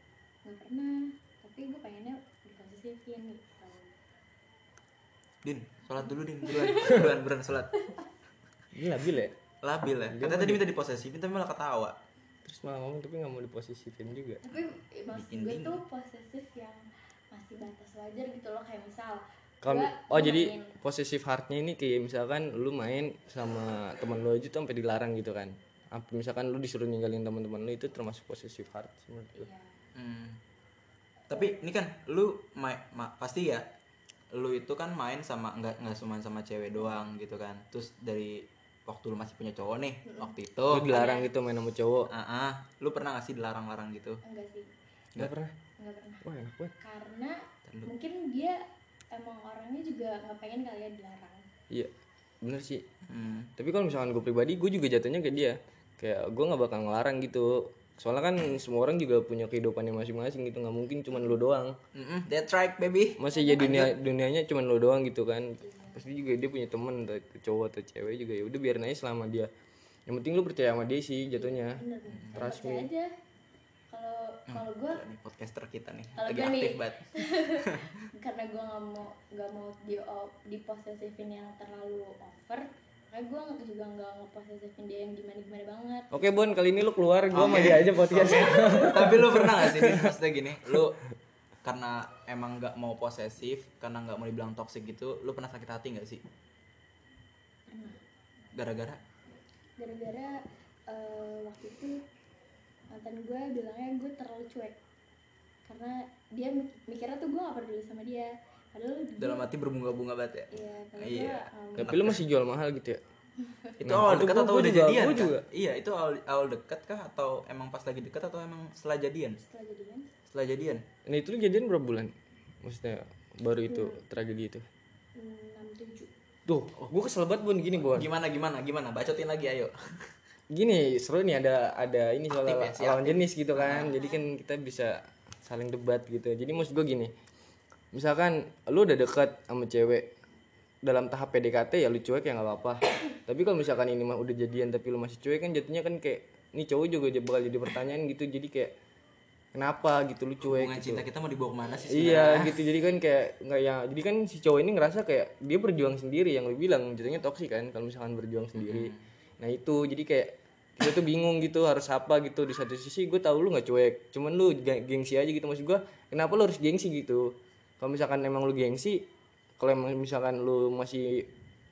nggak pernah tapi gue pengennya diposesifin gitu Din, sholat dulu din. Buruan, buruan, buruan sholat. Gila bil ya. Labil ya. Katanya tadi minta diposesifin tapi malah ketawa. Terus malah ngomong tapi nggak mau diposisifin juga. tapi eh, maksud Bikin gue bingung. tuh posesif yang masih batas wajar gitu loh kayak misal Kalau gua oh jadi main- posesif heartnya ini kayak misalkan lu main sama teman lu aja tuh sampai dilarang gitu kan. Sampai misalkan lu disuruh ninggalin teman-teman lu itu termasuk posesif heart menurut gue. iya. Hmm. Tapi ini kan lu ma- ma- pasti ya lu itu kan main sama nggak nggak cuma sama cewek doang gitu kan. Terus dari waktu lu masih punya cowok nih waktu itu. Lu dilarang gitu main sama cowok. Ah, ah. lu pernah ngasih dilarang-larang gitu? enggak sih Enggak pernah. enggak pernah Wah, enak banget. karena Terlalu- mungkin dia emang orangnya juga nggak pengen kalian dilarang Iya. Bener sih. Hmm. Tapi kalau misalkan gue pribadi, gue juga jatuhnya ke dia. Kayak gue nggak bakal ngelarang gitu. Soalnya kan semua orang juga punya kehidupannya masing-masing gitu. Nggak mungkin cuman lu doang. Mm-mm, that's right baby. Masih ya dunia dunianya cuman lu doang gitu kan. Pasti juga dia punya temen entah itu cowok atau cewek juga ya udah biarin aja selama dia. Yang penting lu percaya sama dia sih jatuhnya. bener bener trust aja kalau kalau gue Ini podcaster kita nih Kalau lagi gue nih- aktif banget. karena gue nggak mau nggak mau di diposesifin yang terlalu over karena gue juga nggak ngeposesifin dia yang gimana gimana banget Oke Bon, kali ini lu keluar, gue sama dia aja podcast. Tapi lu pernah gak sih Din? maksudnya gini, lu karena emang nggak mau posesif, karena nggak mau dibilang toxic gitu, lu pernah sakit hati nggak sih? Gara-gara? gara-gara eh, waktu itu mantan gue bilangnya gue terlalu cuek karena dia mik- mikirnya tuh gue gak peduli sama dia padahal dia- Dalam hati berbunga-bunga banget ya. iya padahal Iya. gue Tapi lu masih jual mahal gitu ya. Itu Nah, awal itu dekat gua- atau gua udah juga- jadian? gua Kak? juga. Iya, itu awal awal dekat kah atau emang pas lagi dekat atau emang setelah jadian? setelah jadian Setelah jadian. Nah itu lu jadian berapa bulan? Maksudnya baru itu tragedi itu. enam tujuh Tuh, gue kesel banget Bon gini Bon. Gimana gimana gimana? Bacotin lagi ayo. gini seru nih ada ada ini soal Aktif Ah. ya, si lawan jenis gitu kan jadi kan kita bisa saling debat gitu jadi maksud gue gini misalkan lu udah deket sama cewek dalam tahap PDKT ya lu cuek ya nggak apa-apa tapi kalau misalkan ini mah udah jadian tapi lu masih cuek kan jatuhnya kan kayak ini cowok juga j- bakal jadi pertanyaan gitu jadi kayak kenapa gitu lu cuek Hubungan gitu. cinta kita mau dibawa kemana sih? sebenarnya? Iya gitu jadi kan kayak nggak ya jadi kan si cowok ini ngerasa kayak dia berjuang sendiri yang lu bilang jadinya toksik kan kalau misalkan berjuang sendiri. Nah itu jadi kayak gue tuh bingung gitu harus apa gitu di satu sisi gue tahu lu nggak cuek cuman lu geng- gengsi aja gitu maksud gue kenapa lu harus gengsi gitu kalau misalkan emang lu gengsi kalau emang misalkan lu masih